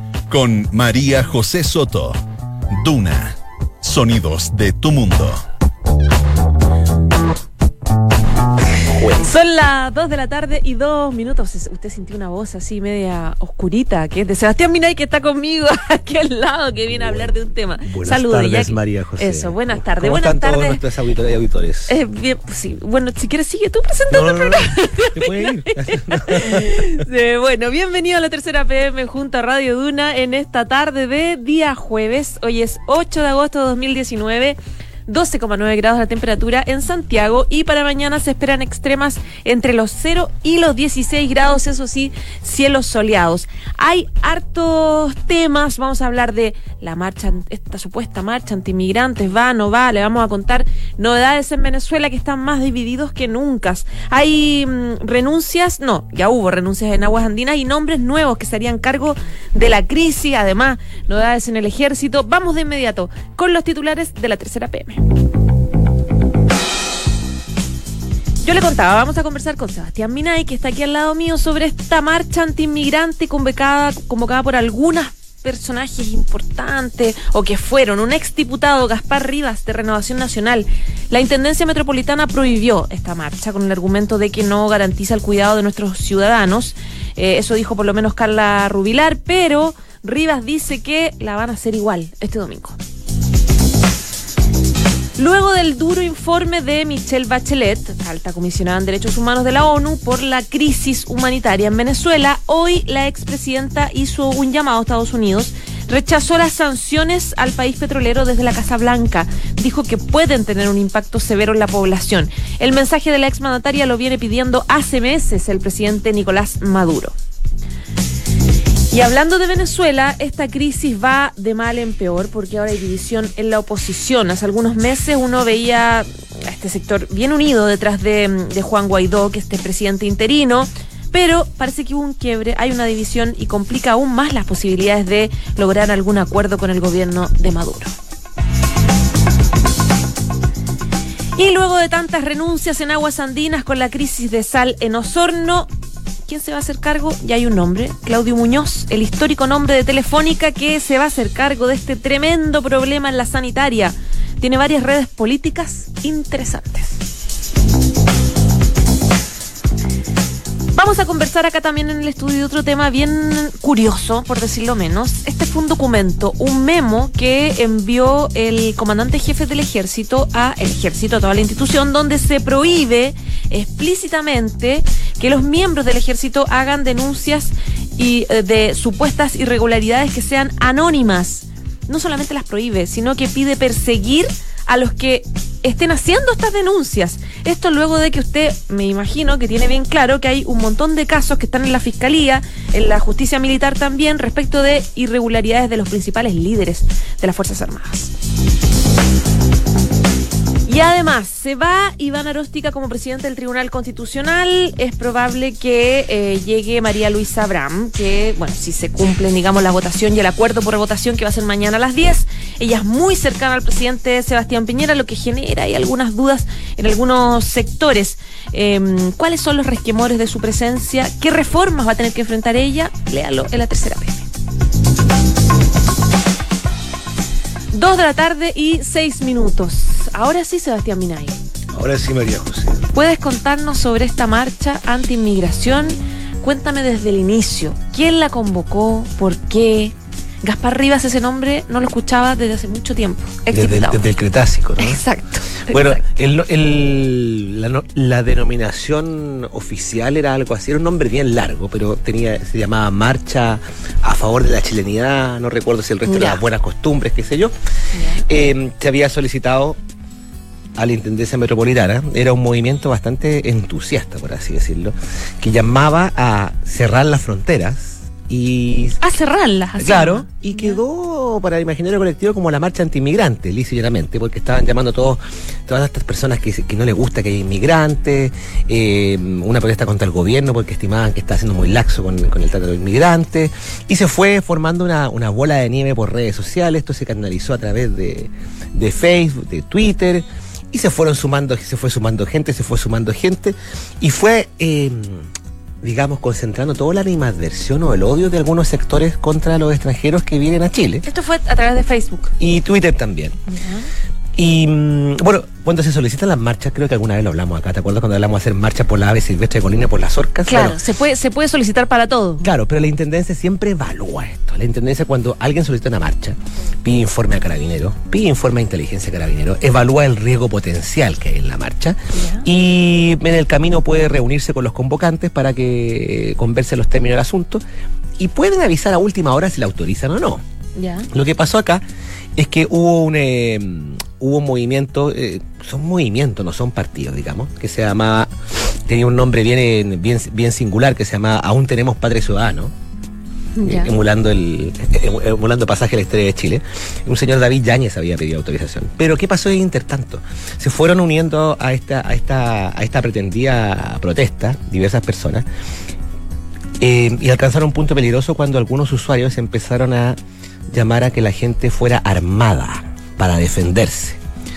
Con María José Soto. Duna. Sonidos de tu mundo. Son las 2 de la tarde y dos minutos. Usted sintió una voz así media oscurita, que es de Sebastián Minay, que está conmigo aquí al lado, que viene a hablar de un tema. Buenas Saludos, tardes, Jackie. María José. Eso, buenas tardes. ¿Cómo buenas están tardes. todos nuestros auditores y auditores? Eh, bien, pues sí. Bueno, si quieres sigue tú presentando el programa. ¿Te puede ir? Sí, bueno, bienvenido a la tercera PM junto a Radio Duna en esta tarde de día jueves. Hoy es 8 de agosto de 2019. 12,9 grados la temperatura en Santiago y para mañana se esperan extremas entre los 0 y los 16 grados, eso sí, cielos soleados. Hay hartos temas, vamos a hablar de la marcha, esta supuesta marcha antimigrantes, va, no va, le vamos a contar novedades en Venezuela que están más divididos que nunca. Hay mm, renuncias, no, ya hubo renuncias en aguas andinas y nombres nuevos que se harían cargo de la crisis, además, novedades en el ejército. Vamos de inmediato con los titulares de la tercera PM. Yo le contaba, vamos a conversar con Sebastián Minay, que está aquí al lado mío, sobre esta marcha antiinmigrante convocada, convocada por algunas personajes importantes o que fueron un exdiputado Gaspar Rivas de Renovación Nacional. La Intendencia Metropolitana prohibió esta marcha con el argumento de que no garantiza el cuidado de nuestros ciudadanos. Eh, eso dijo por lo menos Carla Rubilar, pero Rivas dice que la van a hacer igual este domingo. Luego del duro informe de Michelle Bachelet, alta comisionada en Derechos Humanos de la ONU, por la crisis humanitaria en Venezuela, hoy la expresidenta hizo un llamado a Estados Unidos, rechazó las sanciones al país petrolero desde la Casa Blanca, dijo que pueden tener un impacto severo en la población. El mensaje de la exmandataria lo viene pidiendo hace meses el presidente Nicolás Maduro. Y hablando de Venezuela, esta crisis va de mal en peor porque ahora hay división en la oposición. Hace algunos meses uno veía a este sector bien unido detrás de, Juan Guaidó, que es este presidente interino, pero parece que hubo un quiebre, hay una división y complica aún más las posibilidades de lograr algún acuerdo con el gobierno de Maduro. Y luego de tantas renuncias en aguas andinas con la crisis de sal en Osorno, ¿quién se va a hacer cargo? Ya hay un nombre, Claudio Muñoz, el histórico nombre de Telefónica que se va a hacer cargo de este tremendo problema en la sanitaria. Tiene varias redes políticas interesantes. Vamos a conversar acá también en el estudio de otro tema bien curioso, por decirlo menos. Este fue un documento, un memo que envió el comandante jefe del ejército a el ejército, a toda la institución, donde se prohíbe explícitamente que los miembros del ejército hagan denuncias y, eh, de supuestas irregularidades que sean anónimas. No solamente las prohíbe, sino que pide perseguir a los que estén haciendo estas denuncias. Esto luego de que usted, me imagino, que tiene bien claro que hay un montón de casos que están en la Fiscalía, en la justicia militar también, respecto de irregularidades de los principales líderes de las Fuerzas Armadas. Y además, se va Iván Aróstica como presidente del Tribunal Constitucional. Es probable que eh, llegue María Luisa Abram, que, bueno, si se cumple, digamos, la votación y el acuerdo por votación que va a ser mañana a las 10. Ella es muy cercana al presidente Sebastián Piñera, lo que genera hay algunas dudas en algunos sectores. Eh, ¿Cuáles son los resquemores de su presencia? ¿Qué reformas va a tener que enfrentar ella? Léalo en la tercera PM. Dos de la tarde y seis minutos. Ahora sí, Sebastián Minay. Ahora sí, María José. ¿Puedes contarnos sobre esta marcha anti-inmigración? Cuéntame desde el inicio. ¿Quién la convocó? ¿Por qué? Gaspar Rivas, ese nombre no lo escuchaba desde hace mucho tiempo. Desde, desde el Cretácico, ¿no? Exacto. Bueno, exacto. el, el- la, no- la denominación oficial era algo así, era un nombre bien largo, pero tenía se llamaba Marcha a favor de la chilenidad, no recuerdo si el resto Ya. de las buenas costumbres, qué sé yo. Eh, se había solicitado a la Intendencia Metropolitana, era un movimiento bastante entusiasta, por así decirlo, que llamaba a cerrar las fronteras y A cerrarlas. así Claro, y quedó para el imaginario colectivo como la marcha antiinmigrante, lisa y llanamente, porque estaban llamando a todos, todas estas personas que, que no les gusta que haya inmigrantes, eh, una protesta contra el gobierno porque estimaban que está siendo muy laxo con, con el trato de los inmigrantes, y se fue formando una, una bola de nieve por redes sociales, esto se canalizó a través de, de Facebook, de Twitter, Y se fueron sumando, se fue sumando gente, se fue sumando gente. Y fue, eh, digamos, concentrando toda la animadversión o el odio de algunos sectores contra los extranjeros que vienen a Chile. Esto fue a través de Facebook. Y Twitter también. Y mm, bueno, cuando se solicitan las marchas, creo que alguna vez lo hablamos acá, ¿te acuerdas cuando hablamos de hacer marchas por la ave silvestre de Colina, por las orcas? Claro, Bueno, se, puede, se puede solicitar para todo. Claro, pero la intendencia siempre evalúa esto. La intendencia cuando alguien solicita una marcha, pide informe a carabinero, pide informe a inteligencia a carabinero, evalúa el riesgo potencial que hay en la marcha y en el camino puede reunirse con los convocantes para que conversen los términos del asunto y pueden avisar a última hora si la autorizan o no. Ya. Lo que pasó acá es que hubo un eh, hubo un movimiento, eh, son movimientos, no son partidos, digamos, que se llamaba, tenía un nombre bien, bien, bien singular, que se llamaba Aún tenemos Padre Ciudadano, eh, emulando el eh, emulando pasaje a la historia de Chile. Un señor David Yáñez había pedido autorización. Pero ¿qué pasó en intertanto? Se fueron uniendo a esta, a esta, a esta pretendida protesta diversas personas eh, y alcanzaron un punto peligroso cuando algunos usuarios empezaron a llamar a que la gente fuera armada para defenderse.